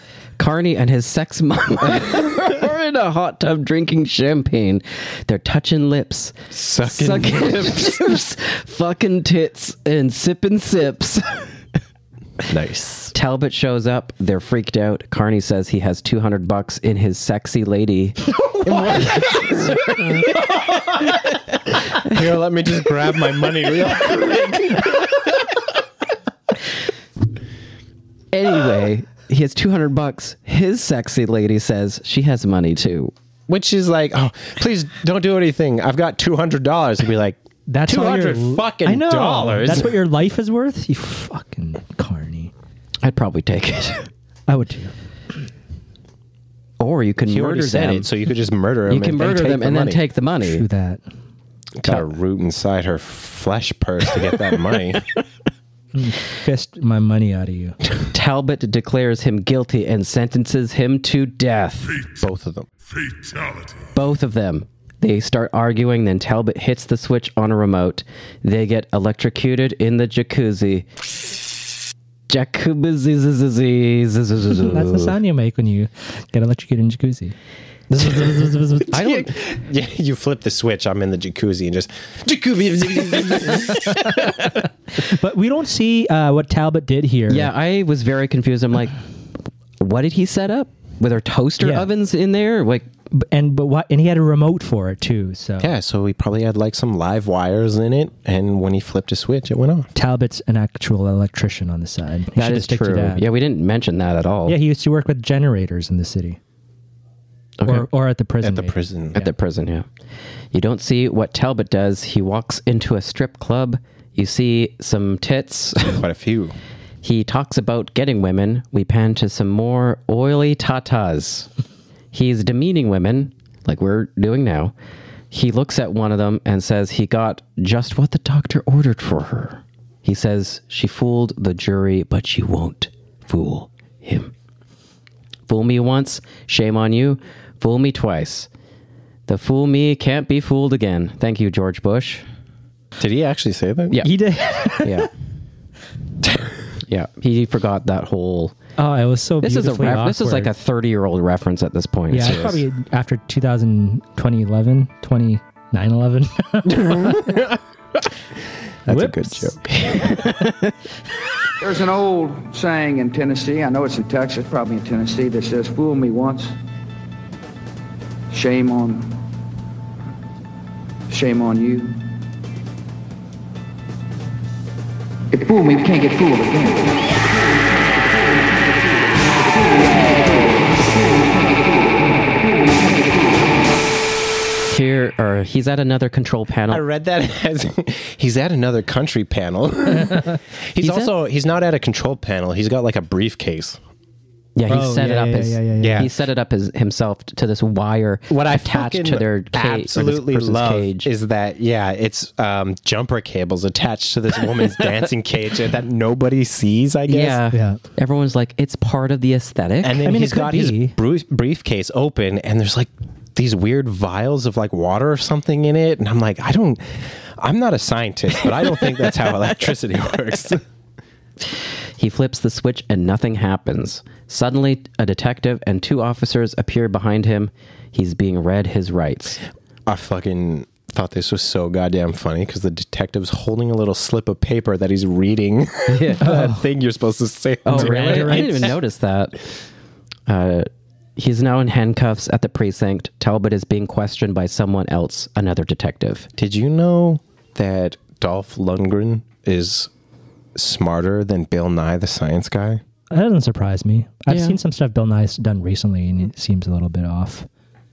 Carney and his sex mama are in a hot tub drinking champagne. They're touching lips, Sucking lips, fucking tits, and sipping sips. nice. Talbot shows up. They're freaked out. Carney says he has 200 bucks in his sexy lady. Here, let me just grab my money real quick. Anyway, he has 200 bucks. His sexy lady says she has money too. Which is like, oh, please don't do anything. I've got two hundred dollars. He'd be like, That's two all your- hundred fucking I know. dollars. That's what your life is worth. You fucking carny. I'd probably take it. I would too. Or you can he already murder said them. it, so you could just murder him. you can and- murder take them the and money. then take the money. True that. Got to root inside her flesh purse to get that money. Fist my money out of you. Talbot declares him guilty and sentences him to death. Both of them. Fatality. Both of them. They start arguing, then Talbot hits the switch on a remote. They get electrocuted in the jacuzzi. Jacuzzi. That's the sound you make when you get electrocuted in jacuzzi. I don't. Yeah, you flip the switch. I'm in the jacuzzi and just jacuzzi. But we don't see uh, what Talbot did here. Yeah, I was very confused. I'm like, what did he set up? Were there toaster Yeah. ovens in there? Like, B- and but what? And he had a remote for it too. So yeah, so we probably had like some live wires in it, and when he flipped a switch, it went off. Talbot's an actual electrician on the side. He that should is stick to true. that. Yeah, we didn't mention that at all. Yeah, he used to work with generators in the city, or, or at the prison. At the maybe. prison. at the prison. Yeah, you don't see what Talbot does. He walks into a strip club. You see some tits. Quite a few. he talks about getting women. We pan to some more oily tatas. He's demeaning women, like we're doing now. He looks at one of them and says he got just what the doctor ordered for her. He says she fooled the jury, but she won't fool him. Fool me once, shame on you. Fool me twice. The fool me can't be fooled again. Thank you, George Bush. Did he actually say that? Yeah. He did. Yeah. yeah. He forgot that whole oh, it was so. this is a beautifully ref- this is like a awkward. 30 year old reference at this point. yeah, it's probably after 2000, 2011, 2911. That's a good Whoops. joke. There's an old saying in Tennessee, I know it's in Texas, probably in Tennessee, that says, Fool me once, shame on, shame on you. If you fool me, we can't get fooled again. Here or he's at another control panel. I read that as he's at another country panel. he's, He's at- also he's not at a control panel. He's got like a briefcase. yeah, he Oh, set it yeah, up yeah, as yeah, yeah, yeah, yeah. he set it up as himself to this wire What I attached fucking to their cage absolutely or this person's love cage. is that yeah, it's um, jumper cables attached to this woman's dancing cage that nobody sees. I guess. Yeah. yeah. Everyone's like it's part of the aesthetic. And then I mean, it he's could got be. his bru- briefcase open, and there's like these weird vials of like water or something in it. And I'm like, I don't, I'm not a scientist, but I don't think that's how electricity works. He flips the switch and nothing happens. Suddenly, a detective and two officers appear behind him. He's being read his rights. I fucking thought this was so goddamn funny because the detective's holding a little slip of paper that he's reading that thing you're supposed to say. Oh, to really? him. I didn't even notice that. Uh, he's now in handcuffs at the precinct. Talbot is being questioned by someone else, another detective. Did you know that Dolph Lundgren is smarter than Bill Nye the Science Guy? That doesn't surprise me. I've Yeah. seen some stuff Bill Nye's done recently, and it seems a little bit off.